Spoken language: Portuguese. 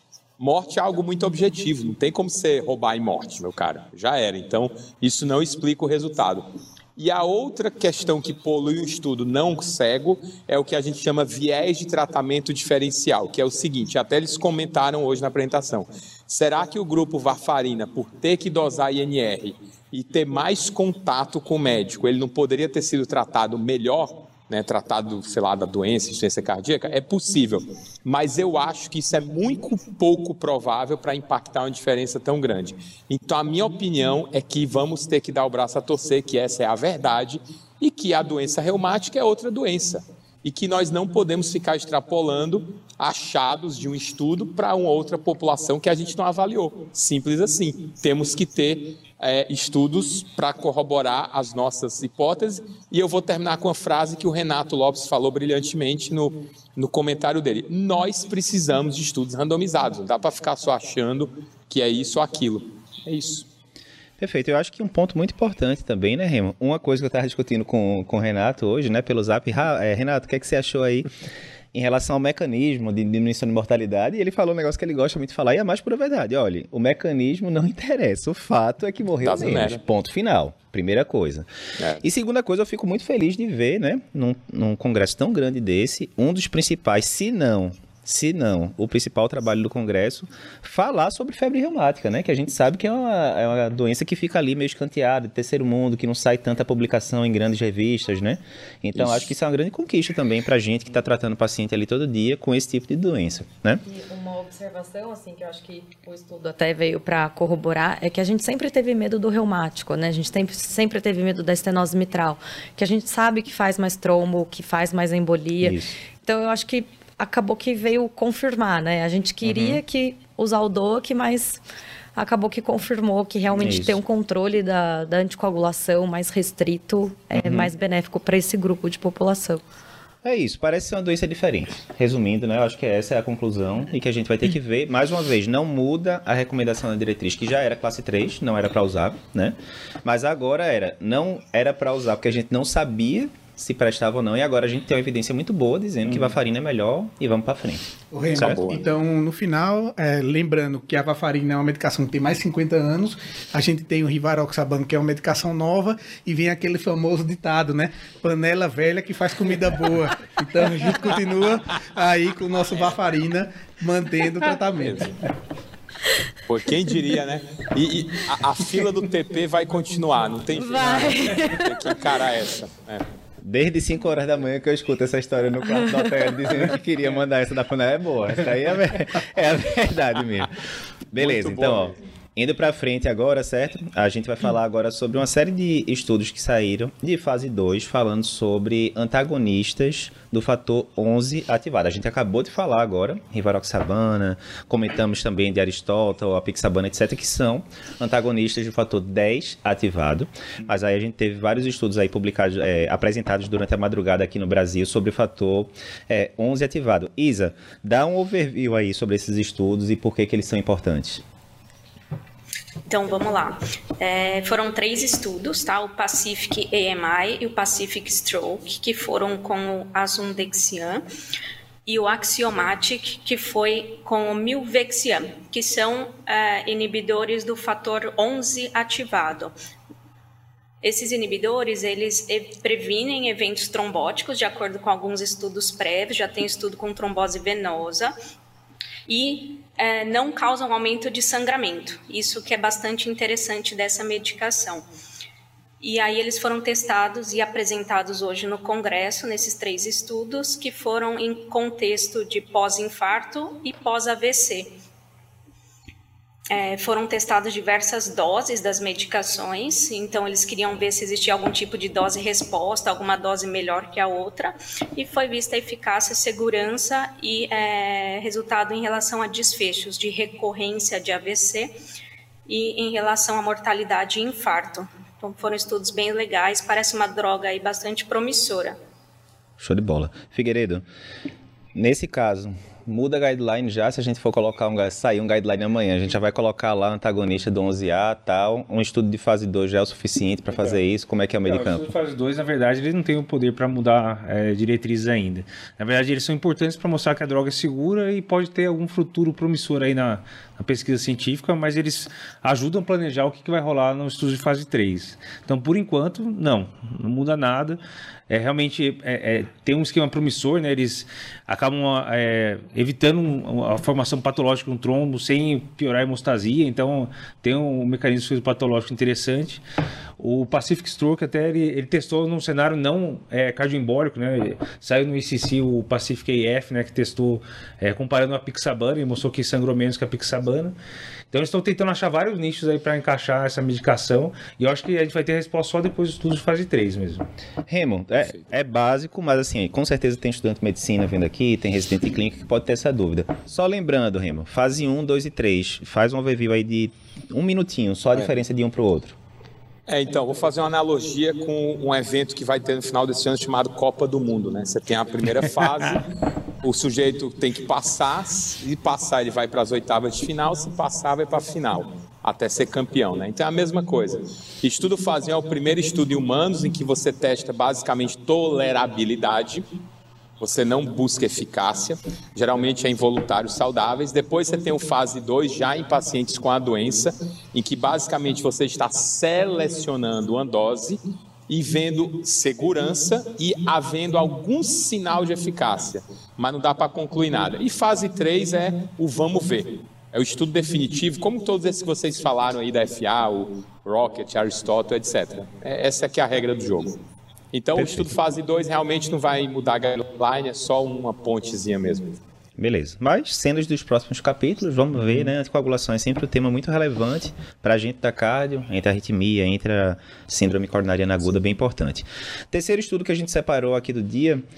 Morte é algo muito objetivo, não tem como você roubar em morte, meu cara. Já era. Então, isso não explica o resultado. E a outra questão que polui o estudo não cego é o que a gente chama viés de tratamento diferencial, que é o seguinte, até eles comentaram hoje na apresentação. Será que o grupo varfarina, por ter que dosar INR e ter mais contato com o médico, ele não poderia ter sido tratado melhor né, tratado, sei lá, da doença, insuficiência cardíaca, é possível. Mas eu acho que isso é muito pouco provável para impactar uma diferença tão grande. Então, a minha opinião é que vamos ter que dar o braço a torcer, que essa é a verdade, e que a doença reumática é outra doença. E que nós não podemos ficar extrapolando achados de um estudo para uma outra população que a gente não avaliou. Simples assim. Temos que ter é, estudos para corroborar as nossas hipóteses. E eu vou terminar com a frase que o Renato Lopes falou brilhantemente no, no comentário dele. Nós precisamos de estudos randomizados, não dá para ficar só achando que é isso ou aquilo. É isso. Perfeito. Eu acho que um ponto muito importante também, né, Remo? Uma coisa que eu estava discutindo com, com o Renato hoje, né, pelo zap. É, Renato, o que, é que você achou aí em relação ao mecanismo de diminuição de mortalidade, e ele falou um negócio que ele gosta muito de falar, e é mais pura verdade. Olha, o mecanismo não interessa, o fato é que morreu Doesn't menos. Matter. Ponto final. Primeira coisa. É. E segunda coisa, eu fico muito feliz de ver, né, num, num congresso tão grande desse, um dos principais, se não se não o principal trabalho do Congresso, falar sobre febre reumática, né? Que a gente sabe que é uma, é uma doença que fica ali meio escanteada, terceiro mundo, que não sai tanta publicação em grandes revistas, né? Então isso. acho que isso é uma grande conquista também para a gente que está tratando o paciente ali todo dia com esse tipo de doença, né? E uma observação, assim, que eu acho que o estudo até veio para corroborar, é que a gente sempre teve medo do reumático, né? A gente sempre, sempre teve medo da estenose mitral, que a gente sabe que faz mais trombo, que faz mais embolia. Isso. Então eu acho que acabou que veio confirmar, né? A gente queria uhum. que usar o DOAC, mas acabou que confirmou que realmente ter um controle da, da anticoagulação mais restrito é uhum. mais benéfico para esse grupo de população. É isso, parece ser uma doença diferente. Resumindo, né, eu acho que essa é a conclusão e que a gente vai ter que ver. Mais uma vez, não muda a recomendação da diretriz, que já era classe 3, não era para usar, né? Mas agora era, não era para usar porque a gente não sabia se prestava ou não. E agora a gente tem uma evidência muito boa dizendo hum. que varfarina é melhor e vamos para frente. O então, no final, é, lembrando que a varfarina é uma medicação que tem mais de 50 anos, a gente tem o rivaroxaban, que é uma medicação nova, e vem aquele famoso ditado, né? Panela velha que faz comida boa. Então, a gente continua aí com o nosso varfarina, mantendo o tratamento. Pô, quem diria, né? E, e a, a, fila do TP vai continuar, não tem fim. Vai. Que encarar essa. É. Desde 5 horas da manhã que eu escuto essa história no quarto do hotel dizendo que queria mandar essa da panela. É boa, essa aí é, é a verdade mesmo. Beleza, então, ó. Indo para frente agora, certo? A gente vai falar agora sobre uma série de estudos que saíram de fase 2, falando sobre antagonistas do fator 11 ativado. A gente acabou de falar agora, rivaroxabana, comentamos também de Aristóteles, apixabana, etc, que são antagonistas do fator 10 ativado. Mas aí a gente teve vários estudos aí publicados, é, apresentados durante a madrugada aqui no Brasil sobre o fator é, 11 ativado. Isa, dá um overview aí sobre esses estudos e por que, que eles são importantes. Então vamos lá. É, foram três estudos, tá? O Pacific AMI e o Pacific Stroke, que foram com o Asundexian, e o Axiomatic, que foi com o Milvexian, que são é, inibidores do fator 11 ativado. Esses inibidores, eles previnem eventos trombóticos, de acordo com alguns estudos prévios, já tem estudo com trombose venosa, e é, não causam aumento de sangramento. Isso que é bastante interessante dessa medicação. E aí eles foram testados e apresentados hoje no Congresso, nesses três estudos, que foram em contexto de pós-infarto e pós-AVC é, foram testadas diversas doses das medicações, então eles queriam ver se existia algum tipo de dose-resposta, alguma dose melhor que a outra, e foi vista a eficácia, segurança e é, resultado em relação a desfechos de recorrência de AVC e em relação à mortalidade e infarto. Então foram estudos bem legais, parece uma droga aí bastante promissora. Show de bola. Figueiredo, nesse caso, muda a guideline já, se a gente for colocar um, sair um guideline amanhã, a gente já vai colocar lá antagonista do 11A, tal, um estudo de fase 2 já é o suficiente para fazer isso, como é que é o meio de campo? O estudo de fase 2, na verdade, ele não tem o poder para mudar é, diretrizes ainda. Na verdade, eles são importantes para mostrar que a droga é segura e pode ter algum futuro promissor aí na, na pesquisa científica, mas eles ajudam a planejar o que, que vai rolar no estudo de fase 3. Então, por enquanto, não, não muda nada é, realmente é, é, tem um esquema promissor, né? Eles acabam é, evitando a formação patológica de um trombo sem piorar a hemostasia, então tem um mecanismo patológico interessante. O Pacific Stroke até ele, ele testou num cenário não é, cardioembólico, né? Saiu no ICC o Pacific AF, né? Que testou é, comparando a pixabana e mostrou que sangrou menos que a pixabana. Então eles estão tentando achar vários nichos aí para encaixar essa medicação e eu acho que a gente vai ter a resposta só depois dos estudos de fase 3 mesmo. Remo, é, é básico, mas assim, com certeza tem estudante de medicina vindo aqui, tem residente de clínica que pode ter essa dúvida. Só lembrando, Remo, fase 1, 2 e 3, faz um overview aí de um minutinho, só a é. diferença de um para o outro. É, então, vou fazer uma analogia com um evento que vai ter no final desse ano chamado Copa do Mundo, né? Você tem a primeira fase, o sujeito tem que passar, se passar ele vai para as oitavas de final, se passar vai para a final, até ser campeão, né? Então é a mesma coisa. Estudo fase é o primeiro estudo em humanos em que você testa basicamente tolerabilidade, você não busca eficácia, geralmente é em voluntários saudáveis. Depois você tem o fase 2 já em pacientes com a doença, em que basicamente você está selecionando uma dose e vendo segurança e havendo algum sinal de eficácia, mas não dá para concluir nada. E fase 3 é o vamos ver. É o estudo definitivo, como todos esses que vocês falaram aí da FA, o Rocket, Aristóteles, etc. É, essa aqui é a regra do jogo. Então, Perfeito. o estudo fase 2 realmente não vai mudar a guideline, é só uma pontezinha mesmo. Beleza. Mas, cenas dos próximos capítulos, vamos ver, né? Anticoagulação é sempre um tema muito relevante para a gente da cardio, entre a arritmia, entre a síndrome coronariana aguda, bem importante. Terceiro estudo que a gente separou aqui do dia